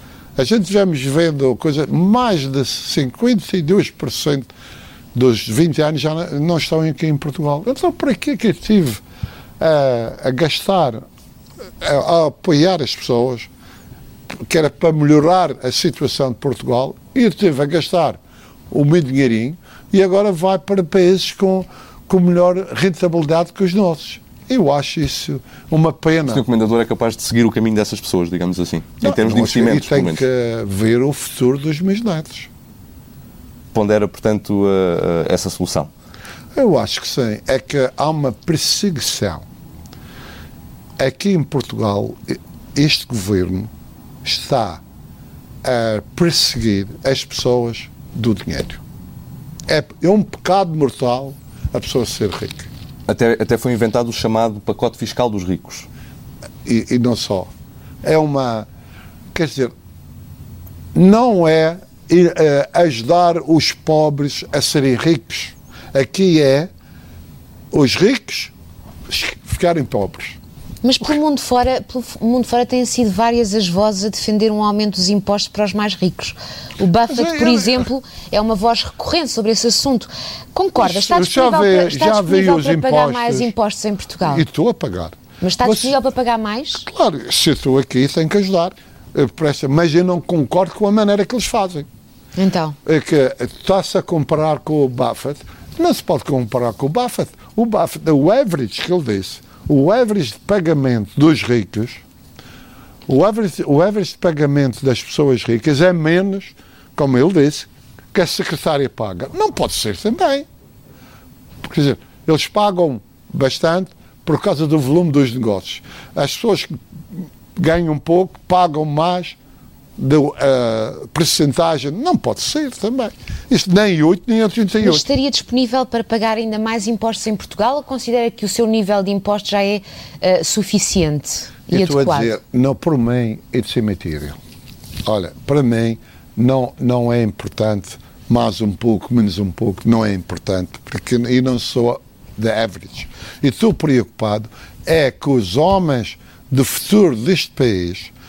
A gente vamos vendo coisa, mais de 52% dos 20 anos já não estão aqui em Portugal. Então, para que que eu estive a, a gastar, a, apoiar as pessoas, que era para melhorar a situação de Portugal, e estive a gastar o meu dinheirinho e agora vai para países com, com melhor rentabilidade que os nossos. Eu acho isso uma pena. O Sr. Comendador é capaz de seguir o caminho dessas pessoas, digamos assim, não, em termos de investimentos. E tem que ver o futuro dos meus netos. Pondera, portanto, essa solução? Eu acho que sim. É que há uma perseguição. Aqui em Portugal, este governo está a perseguir as pessoas do dinheiro. É, é um pecado mortal a pessoa ser rica. Até, até foi inventado o chamado pacote fiscal dos ricos. E, e não só. É uma. Quer dizer, não é uh, ajudar os pobres a serem ricos. Aqui é os ricos ficarem pobres. Mas pelo mundo fora, pelo mundo fora têm sido várias as vozes a defender um aumento dos impostos para os mais ricos. O Buffett, é, por exemplo, é uma voz recorrente sobre esse assunto. Concorda? Está disponível, vê, para, está disponível para pagar impostos, mais impostos em Portugal? E estou a pagar. Mas está disponível para pagar mais? Claro, se eu estou aqui tenho que ajudar. Mas eu não concordo com a maneira que eles fazem. Então? É que está-se a comparar com o Buffett. Não se pode comparar com o Buffett. O Buffett, o average que ele disse, o average de pagamento dos ricos, o average, o average de pagamento das pessoas ricas é menos, como ele disse, que a secretária paga. Não pode ser também. Quer dizer, eles pagam bastante por causa do volume dos negócios. As pessoas que ganham pouco pagam mais de uh, percentagem. Não pode ser também. Isto nem 8 nem 88. Mas estaria disponível para pagar ainda mais impostos em Portugal ou considera que o seu nível de impostos já é uh, suficiente e Eu adequado? Estou a dizer, não, por mim, é de cemitério. Olha, para mim, não, não é importante mais um pouco, menos um pouco, não é importante, porque eu não sou the average. E estou preocupado é que os homens do futuro deste país